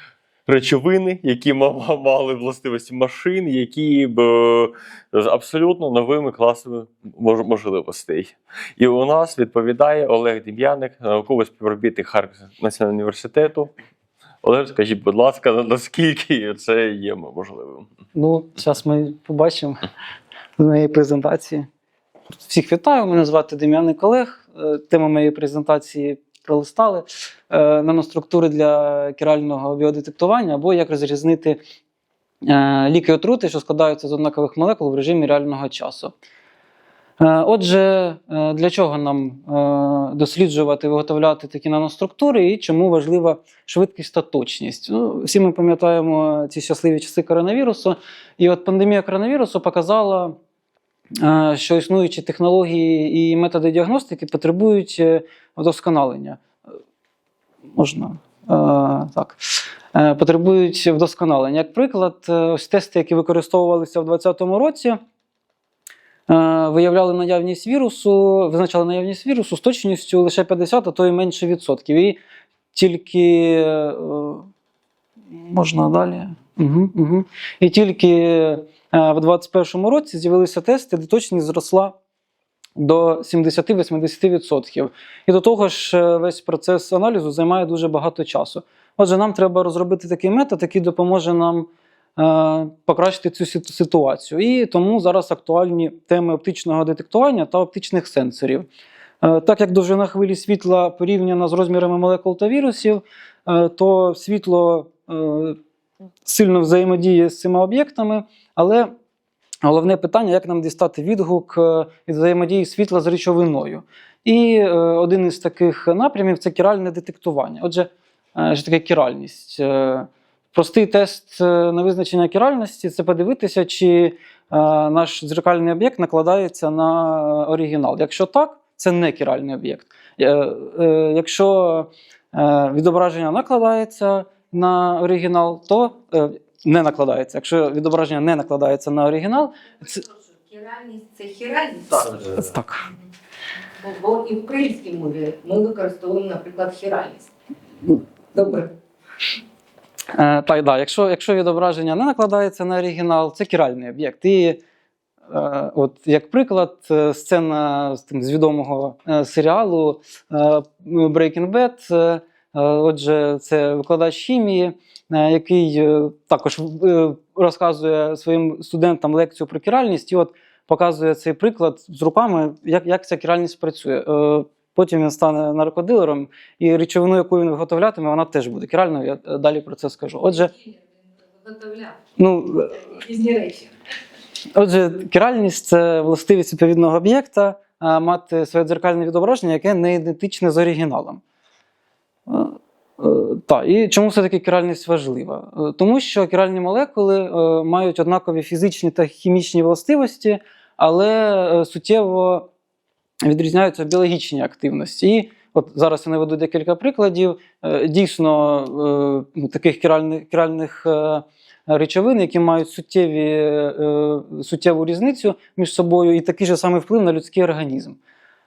речовини, які ма- мали властивості машин, які б з абсолютно новими класами можливостей. І у нас відповідає Олег Дем'яник, науковий співробітник Харківського національного університету. Олег, скажіть, будь ласка, наскільки це є можливим? Ну, зараз ми побачимо з моєї презентації. Всіх вітаю, мене звати Дем'яник Олег. Е, Тема моєї презентації пролистали. Е, Наноструктури для керального біодетектування або як розрізнити е, ліки отрути, що складаються з однакових молекул в режимі реального часу. Е, Отже, е, для чого нам е, досліджувати, виготовляти такі наноструктури і чому важлива швидкість та точність? Ну, всі ми пам'ятаємо ці щасливі часи коронавірусу, і от пандемія коронавірусу показала, що існуючі технології і методи діагностики потребують вдосконалення. Можна так. Потребують вдосконалення. Як приклад, ось тести, які використовувалися в 2020 році, виявляли наявність вірусу, визначали наявність вірусу з точністю лише 50, а то й менше відсотків. І тільки е, можна далі. Угу, угу. І тільки е, в 2021 році з'явилися тести, де точність зросла до 70-80%. І до того ж, е, весь процес аналізу займає дуже багато часу. Отже, нам треба розробити такий метод, який допоможе нам е, покращити цю ситуацію. І тому зараз актуальні теми оптичного детектування та оптичних сенсорів. Е, Так як довжина хвилі світла порівняна з розмірами молекул та вірусів, е, то світло е, сильно взаємодіє з цими об'єктами, але головне питання, як нам дістати відгук е, від взаємодії світла з речовиною. І е, один із таких напрямів це кіральне детектування. Отже, е, що таке кіральність? Простий тест е, на визначення кіральності це подивитися, чи е, наш дзеркальний об'єкт накладається на е, оригінал. Якщо так, це не кіральний об'єкт. Якщо відображення накладається на оригінал, то не накладається. Якщо відображення не накладається на оригінал, це Хіральність це хіральність. так. Бо, бо і в українській мові ми використовуємо, наприклад, хіральність. Добре. Е, так, да. якщо, якщо відображення не накладається на оригінал, це кіральний об'єкт. І е, от, як приклад, е, сцена з, тим, з відомого е, серіалу е, Breaking Bad. Е, е, отже, це викладач хімії, е, який е, також розказує своїм студентам лекцію про кіральність, і от показує цей приклад з руками, як, як ця кіральність працює. Е, Потім він стане наркодилером, і речовину, яку він виготовлятиме, вона теж буде кіральною. Я далі про це скажу. Отже, ну отже, кіральність це властивість відповідного об'єкта мати своє дзеркальне відображення, яке не ідентичне з оригіналом. Е, е, Так, і чому все-таки кіральність важлива? Е, Тому що кіральні молекули мають однакові фізичні та хімічні властивості, але суттєво відрізняються в біологічній активності. І от зараз я наведу декілька прикладів. Е, Дійсно, е, ну, таких кіральних, кіральних е, речовин, які мають суттєві, суттєву різницю між собою, і такий же самий вплив на людський організм.